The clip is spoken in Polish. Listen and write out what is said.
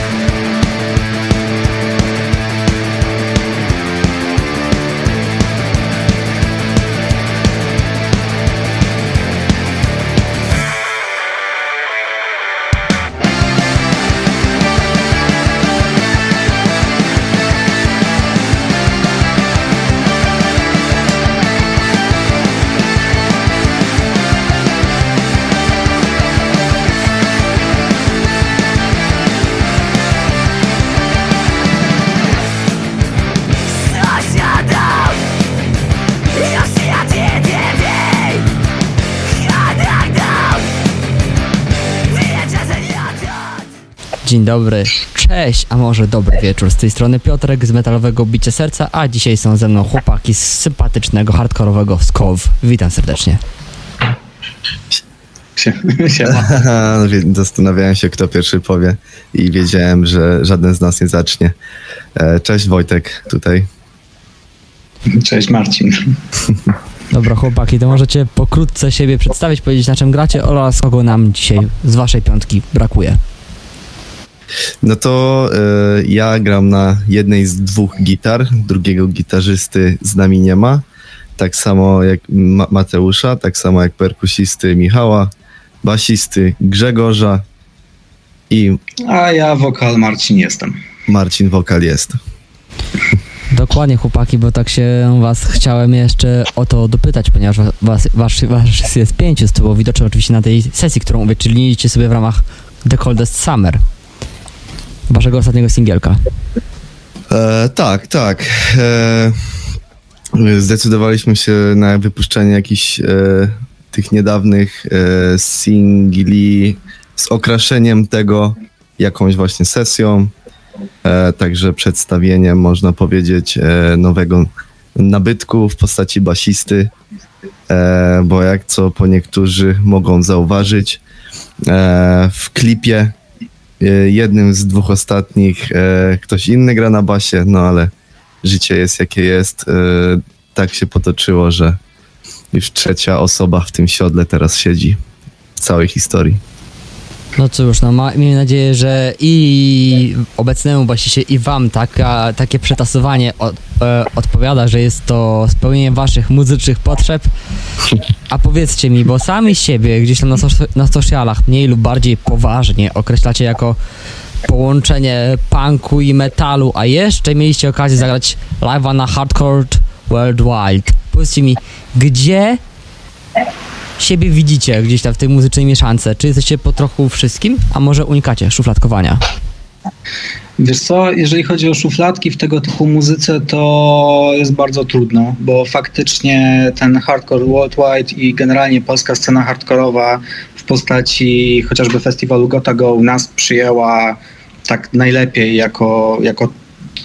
dzień dobry, cześć, a może dobry wieczór. Z tej strony Piotrek z Metalowego Bicie Serca, a dzisiaj są ze mną chłopaki z sympatycznego, hardkorowego Skow. Witam serdecznie. Siema. Zastanawiałem się, kto pierwszy powie i wiedziałem, że żaden z nas nie zacznie. E, Cześć Wojtek tutaj. Cześć Marcin. Dobra chłopaki, to możecie pokrótce siebie przedstawić, powiedzieć na czym gracie oraz kogo nam dzisiaj z waszej piątki brakuje. No to e, ja gram na jednej z dwóch gitar, drugiego gitarzysty z nami nie ma. Tak samo jak Ma- Mateusza, tak samo jak perkusisty Michała, basisty Grzegorza i A ja wokal Marcin jestem. Marcin wokal jest. Dokładnie chłopaki, bo tak się was chciałem jeszcze o to dopytać, ponieważ was, was, was jest pięciu, to było widoczne oczywiście na tej sesji, którą uwieczyniliście sobie w ramach The Coldest Summer. Waszego ostatniego singielka. E, tak, tak. E, zdecydowaliśmy się na wypuszczenie jakichś e, tych niedawnych e, singli z okraszeniem tego jakąś właśnie sesją. E, także przedstawieniem, można powiedzieć, e, nowego nabytku w postaci basisty. Bo jak co po niektórzy mogą zauważyć, w klipie jednym z dwóch ostatnich e, ktoś inny gra na basie, no ale życie jest jakie jest. E, tak się potoczyło, że już trzecia osoba w tym siodle teraz siedzi w całej historii. No cóż, no ma, miejmy nadzieję, że i obecnemu basisie i wam taka, takie przetasowanie od, e, odpowiada, że jest to spełnienie waszych muzycznych potrzeb. A powiedzcie mi, bo sami siebie gdzieś tam na, so- na socialach mniej lub bardziej poważnie określacie jako połączenie punku i metalu, a jeszcze mieliście okazję zagrać live'a na Hardcore Worldwide. Powiedzcie mi, gdzie siebie widzicie gdzieś tam w tej muzycznej mieszance? Czy jesteście po trochu wszystkim, a może unikacie szufladkowania? Wiesz co, jeżeli chodzi o szufladki w tego typu muzyce, to jest bardzo trudno, bo faktycznie ten hardcore worldwide i generalnie polska scena hardkorowa w postaci chociażby festiwalu Gotta Go nas przyjęła tak najlepiej jako, jako